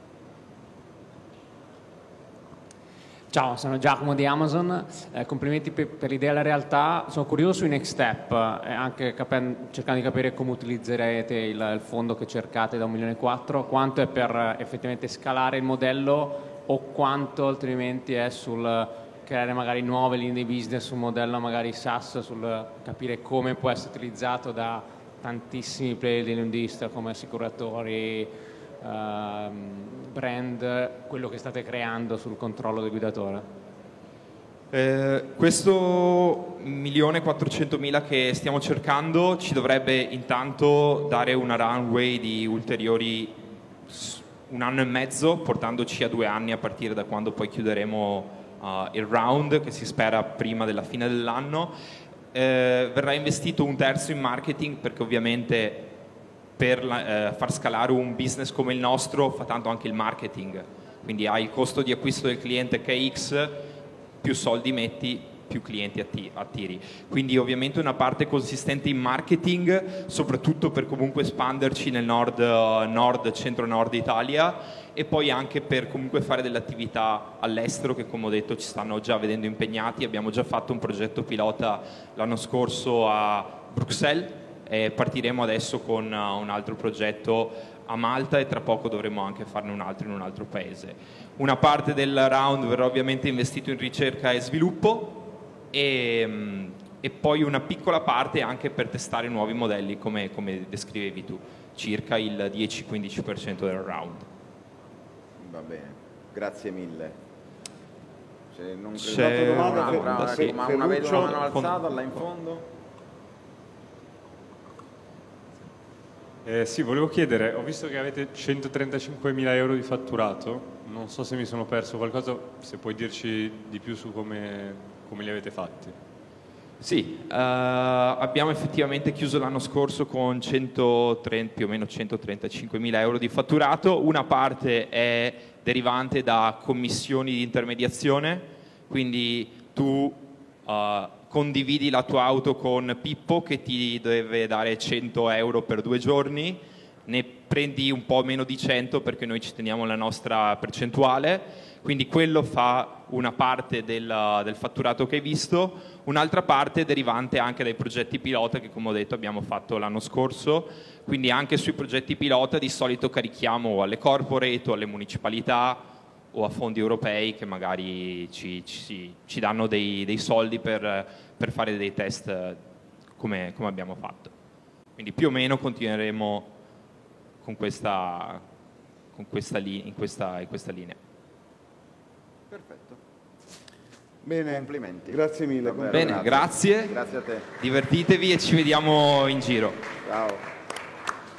Ciao, sono Giacomo di Amazon, eh, complimenti per, per, l'idea della realtà, sono curioso sui next step, eh, anche capen- cercando di capire come utilizzerete il, il, fondo che cercate da 1 milione e 4, quanto è per eh, effettivamente scalare il modello o quanto altrimenti è sul creare magari nuove linee di business, un modello magari SaaS, sul capire come può essere utilizzato da tantissimi player dell'industria come assicuratori, uh, brand, quello che state creando sul controllo del guidatore? Eh, questo milione 400 mila che stiamo cercando ci dovrebbe intanto dare una runway di ulteriori un anno e mezzo, portandoci a due anni a partire da quando poi chiuderemo uh, il round, che si spera prima della fine dell'anno. Eh, verrà investito un terzo in marketing perché ovviamente per la, eh, far scalare un business come il nostro fa tanto anche il marketing, quindi hai il costo di acquisto del cliente che è X, più soldi metti, più clienti attiri. Quindi ovviamente una parte consistente in marketing, soprattutto per comunque espanderci nel nord, nord centro-nord Italia e poi anche per comunque fare delle attività all'estero che come ho detto ci stanno già vedendo impegnati. Abbiamo già fatto un progetto pilota l'anno scorso a Bruxelles e partiremo adesso con un altro progetto a Malta e tra poco dovremo anche farne un altro in un altro paese. Una parte del round verrà ovviamente investito in ricerca e sviluppo, e, mm, e, poi una piccola parte anche per testare nuovi modelli come, come descrivevi tu, circa il 10-15% del round. Va bene, grazie mille. C'è, non C'è domanda, una, una, una, sì. ma una, una mano alzata là in fondo. Eh, sì, volevo chiedere, ho visto che avete 135.000 euro di fatturato, non so se mi sono perso qualcosa, se puoi dirci di più su come come li avete fatti? Sì, uh, abbiamo effettivamente chiuso l'anno scorso con 130, più o meno 135 mila euro di fatturato, una parte è derivante da commissioni di intermediazione, quindi tu uh, condividi la tua auto con Pippo che ti deve dare 100 euro per due giorni, ne prendi un po' meno di 100 perché noi ci teniamo la nostra percentuale. Quindi quello fa una parte del, del, fatturato che hai visto, un'altra parte derivante anche dai progetti pilota che come ho detto abbiamo fatto l'anno scorso, quindi anche sui progetti pilota di solito carichiamo alle corporate o alle municipalità o a fondi europei che magari ci, ci, ci danno dei, dei soldi per, per, fare dei test come, come, abbiamo fatto. Quindi più o meno continueremo con questa, con questa, in, questa, in questa linea. Perfetto. Bene, complimenti. Grazie mille. Davvero, Bene, grazie. grazie. Grazie a te. Divertitevi e ci vediamo in giro. Ciao.